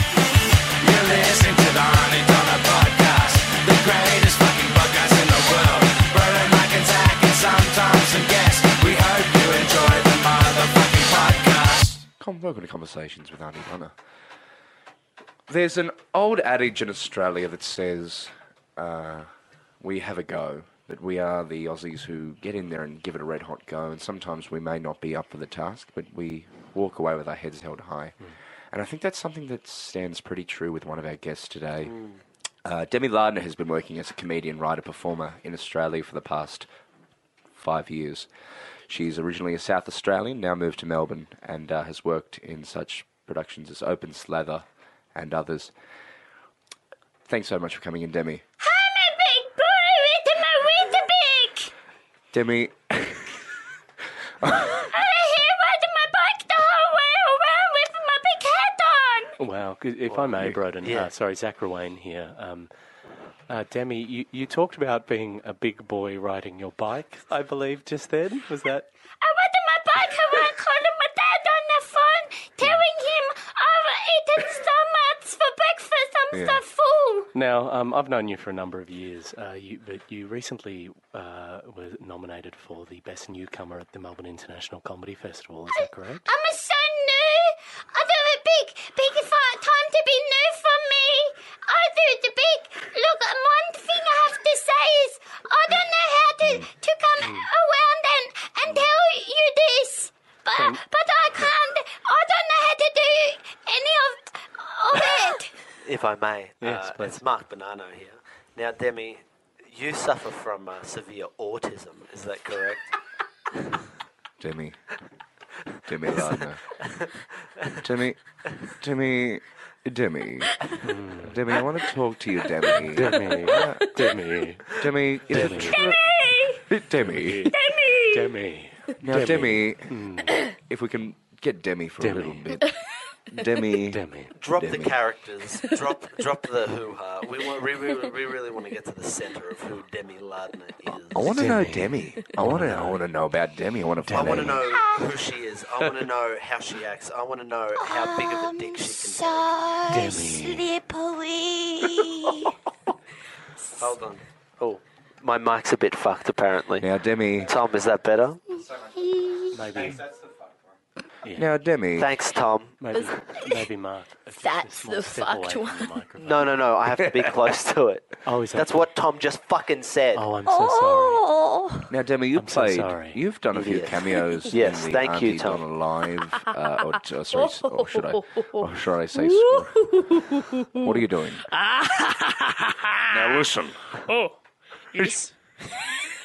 You listen to the Honey Dollar Podcast, the greatest fucking podcast in the world. Roland Mike and Zach and sometimes a guest. We hope you enjoy the motherfucking podcast. Convocative conversations with Andy Dunner. There's an old adage in Australia that says, uh, "We have a go." That we are the Aussies who get in there and give it a red hot go, and sometimes we may not be up for the task, but we walk away with our heads held high. And I think that's something that stands pretty true with one of our guests today. Uh, Demi Lardner has been working as a comedian, writer, performer in Australia for the past five years. She's originally a South Australian, now moved to Melbourne, and uh, has worked in such productions as Open Slather and others. Thanks so much for coming in, Demi. I'm a big boy with my wings big. Demi, I hear what my bike the whole way around with my big hat on. Wow. 'cause If I may, Broden, uh, sorry, Zach Rawain here. Um, uh, Demi, you, you talked about being a big boy riding your bike, I believe, just then. Was that? I went to my bike around calling my dad on the phone, telling him I've eaten so much for breakfast. I'm so Yeah. full. Now, um, I've known you for a number of years, uh, you, but you recently uh, were nominated for the Best Newcomer at the Melbourne International Comedy Festival. Is that correct? I'm so new. I do a big, big fat time to be new for me. I do the big. Look, and one thing I have to say is I don't know how to, to come around and, and tell you this. But, but I can't. I don't know how to do any of, of it. if I may. Yes, uh, please. It's Mark Bonanno here. Now, Demi, you suffer from uh, severe autism, is that correct? Demi, Demi Lardner, Demi, Demi, Demi, Demi. I want to talk to you, Demi. Demi, Demi, Demi, is it true- Demi. Demi. Now, Demi, if we can get Demi for Demi. a little bit, Demi. Demi. drop Demi. the characters, drop drop the hoo ha. We, want, we, we, we really want to get to the center of who Demi Lardner is. I want to know Demi. I want to. I want to know about Demi. I want to. I want to know who she is. I want to know how she acts. I want to know how big of a dick she So can slippery. be. Hold on. Oh, my mic's a bit fucked, apparently. Now, Demi. Tom, is that better? Maybe, Now, Demi. Thanks, Tom. maybe, maybe Mark. just a That's small the step away fucked from one. the microphone. No, no, no. I have to be close to it. Oh, is that That's what Tom just fucking said. Oh, I'm so sorry. Now, Demi, you I'm so played. sorry. You've done a few Idiot. cameos. Yes, in the thank you, Auntie Tom. Donna Live, uh, or, t- uh, sorry, s- or should I? Or should I say? score? what are you doing? now listen. Yes.